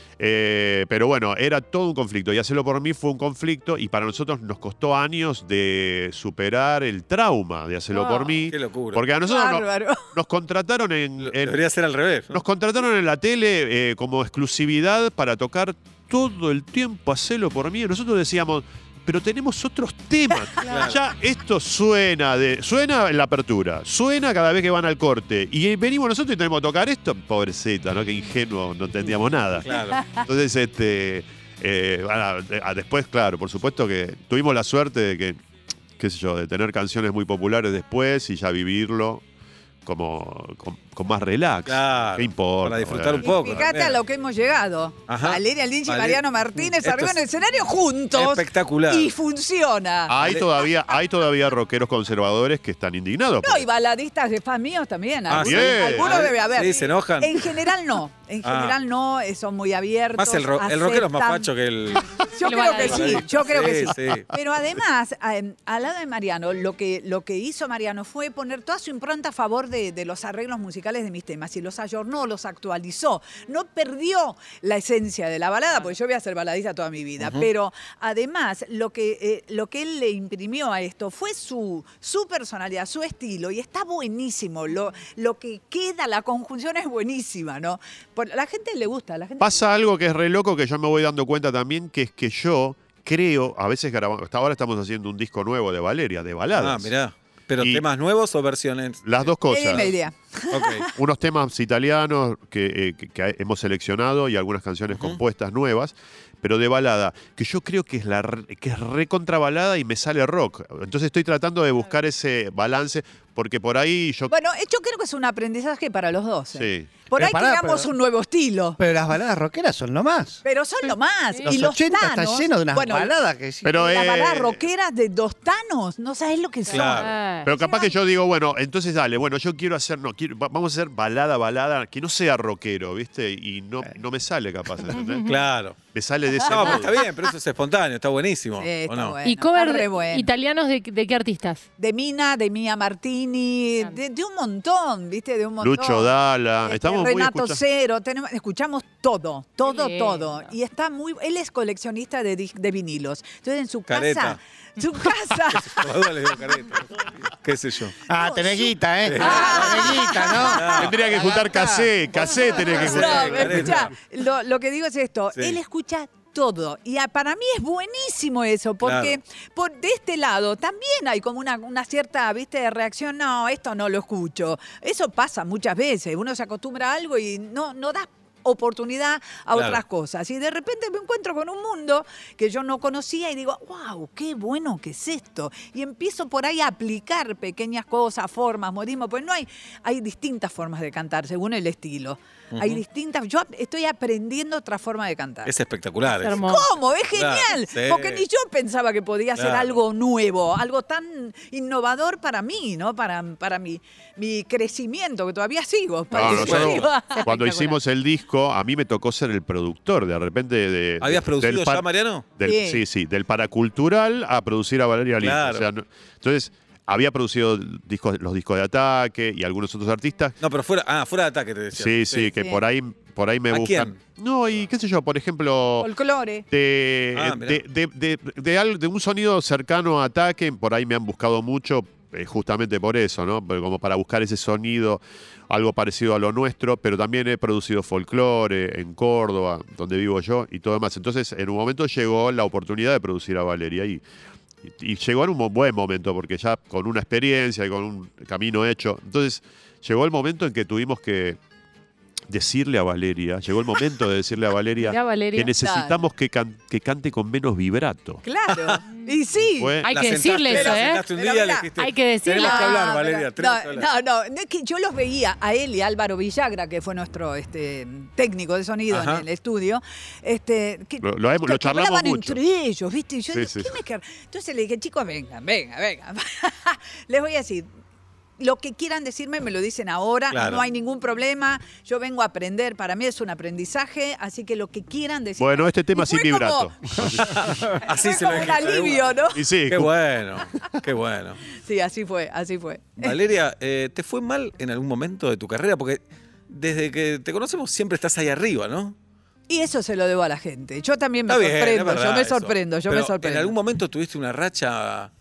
eh, pero bueno, era todo un conflicto y hacerlo por mí fue un conflicto y para nosotros nos costó años de superar el trauma de hacerlo Ah, por mí. Qué locura. Porque a nosotros no- Bárbaro. nos contrataron en, Lo- en- Debería ser al revés. ¿no? nos contrataron en la tele eh, como exclusividad para tocar todo el tiempo, hacelo por mí. Y Nosotros decíamos, pero tenemos otros temas. Claro. Ya esto suena de, suena en la apertura, suena cada vez que van al corte. Y eh, venimos nosotros y tenemos que tocar esto. Pobrecita, ¿no? Que ingenuo, no entendíamos nada. Claro. Entonces, este. eh, ah, de- ah, después, claro, por supuesto que tuvimos la suerte de que, qué sé yo, de tener canciones muy populares después y ya vivirlo como con, con más relax. Claro, ¿Qué importa? para disfrutar un Y boludo? poco, Fíjate a también. lo que hemos llegado. Ajá. Valeria Lynch y Vale- Mariano Martínez Esto arriba es en el escenario juntos. Espectacular. Y funciona. Hay todavía, hay todavía rockeros conservadores que están indignados. No, por y baladistas de fans míos también. Ah, Algunos, sí. algunos debe haber. Sí, se enojan. En general no. En Ah. general no, eh, son muy abiertos. Más el, ro- el rockero es más aceptan. facho que el. Yo El creo que sí, baladista. yo creo que sí. Sí, sí. Pero además, eh, al lado de Mariano, lo que, lo que hizo Mariano fue poner toda su impronta a favor de, de los arreglos musicales de mis temas y los ayornó, los actualizó. No perdió la esencia de la balada, porque yo voy a ser baladista toda mi vida. Pero además, lo que, eh, lo que él le imprimió a esto fue su, su personalidad, su estilo, y está buenísimo. Lo, lo que queda, la conjunción es buenísima, ¿no? Por- la gente le gusta, la gente. Pasa algo que es re loco que yo me voy dando cuenta también, que es que yo creo, a veces grabamos, hasta ahora estamos haciendo un disco nuevo de Valeria, de baladas. Ah, mirá. ¿Pero Y- temas nuevos o versiones? Las dos Qué cosas. linda idea. Ok. unos temas italianos que, eh, que- que hemos seleccionado y algunas canciones compuestas nuevas, pero de balada, que yo creo que es la re- que es recontrabalada y me sale rock. Entonces estoy tratando de buscar ese balance, porque por ahí yo Bueno, eh, yo creo que es un aprendizaje para los dos. ¿eh? Sí. Por Pero ahí pará, creamos pero- un nuevo estilo. Pero las baladas rockeras son lo más. Pero son lo más. Sí. Los y los 80 tanos, está lleno de unas bueno, baladas que sí. Pero, Las eh, baladas rockeras de dos tanos. No sabes lo que son. Claro. Ah. Pero capaz que yo digo, bueno, entonces dale, bueno, yo quiero hacer, no, quiero- va- vamos a hacer balada, balada, que no sea rockero, ¿viste? Y no, no me sale capaz, ¿entendés? Claro. te sale de ese No, pero modo. está bien, pero eso es espontáneo, está buenísimo. Sí, está ¿o no? bueno, ¿Y cover está re de- bueno. italianos de, de qué artistas? De Mina, de Mía Martini, Claro. de, de un montón, ¿viste? De un montón. Lucho Dala. Este, Estamos muy Renato escucha- Cero, tenemos- escuchamos todo, todo, lindo. todo. Y está muy. Él es coleccionista de, dis- de vinilos. Entonces en su Careta. casa. Su casa. Por la duda les digo careta. ¿Qué sé yo? Ah, No, tenés sí. guita, ¿eh? Tenés guita, ¿no? Tendría que juntar casé, casé tenés que No, juntar. No, pero escuchá, lo, lo que digo es esto, Sí. él escucha todo y a- para mí es buenísimo eso porque por de este lado también hay como una, una cierta viste de reacción no esto no lo escucho eso pasa muchas veces uno se acostumbra a algo y no no da oportunidad a Claro. otras cosas y de repente me encuentro con un mundo que yo no conocía y digo wow qué bueno que es esto y empiezo por ahí a aplicar pequeñas cosas formas modismos pues no hay hay distintas formas de cantar según el estilo hay distintas yo ap- estoy aprendiendo otra forma de cantar Es espectacular. eso. Hermoso. ¿Cómo? Es Claro, genial. sí. Porque ni yo pensaba que podía hacer Claro. algo nuevo, algo tan innovador para mí, ¿no? Para, para mi, mi crecimiento, que todavía sigo. No, parece. bueno. nosotros, Sigo. cuando hicimos el disco, a mí me tocó ser el productor. De repente. De, ¿Habías de- producido del par- ya, Mariano? del- Sí. sí, sí, del paracultural a producir a Valeria Lima. Claro. O sea, no- entonces, había producido discos, los discos de ataque y algunos otros artistas. No, pero fuera, ah, fuera de ataque te decía. Sí, sí, que Sí. por ahí por ahí me ¿A buscan. No, y qué sé yo, por ejemplo, Folclore. de, eh, Ah, mirá. de, de- de- de al- de un sonido cercano a ataque, por ahí me han buscado mucho, eh, justamente por eso, ¿no? Pero Como para buscar ese sonido, algo parecido a lo nuestro, pero también he producido folclore en Córdoba, donde vivo yo, y todo demás. Entonces, en un momento llegó la oportunidad de producir a Valeria y, y- y llegó en un mo- buen momento, porque ya con una experiencia y con un camino hecho. Entonces, llegó el momento en que tuvimos que decirle a Valeria, llegó el momento de decirle a Valeria Mirá, Valeria. que necesitamos que, can- que cante con menos vibrato. Claro. Y sí. Fue- Hay La que sentaste- decirle eso, la ¿eh? sentaste un Pero día, le mirá, dijiste, hay que decirle. Tenemos que hablar, Ah, Valeria. pero- tenemos que no, hablar. No, no, no, es que yo los veía a él y a Álvaro Villagra, que fue nuestro este, técnico de sonido Ajá. en el estudio. Este, que, Lo- lo hemos- que lo charlamos hablaban mucho. entre ellos, ¿viste? Y yo Sí, digo, sí. ¿qué me quer- Entonces le dije, chicos, vengan, vengan, vengan. Les voy a decir. Lo que quieran decirme me lo dicen ahora, Claro. no hay ningún problema. Yo vengo a aprender, para mí es un aprendizaje, así que lo que quieran decirme. Bueno, este Y tema fue sin vibrato. como- Así fue se lo como dijiste de un una. alivio, ¿no? Y sí, Qué ju- bueno, qué bueno. Sí, así fue, así fue. Valeria, eh, ¿te fue mal en algún momento de tu carrera? Porque desde que te conocemos siempre estás ahí arriba, ¿no? Y eso se lo debo a la gente. Yo también me Está bien, sorprendo, es verdad yo me eso. sorprendo, yo Pero me sorprendo. En algún momento tuviste una racha.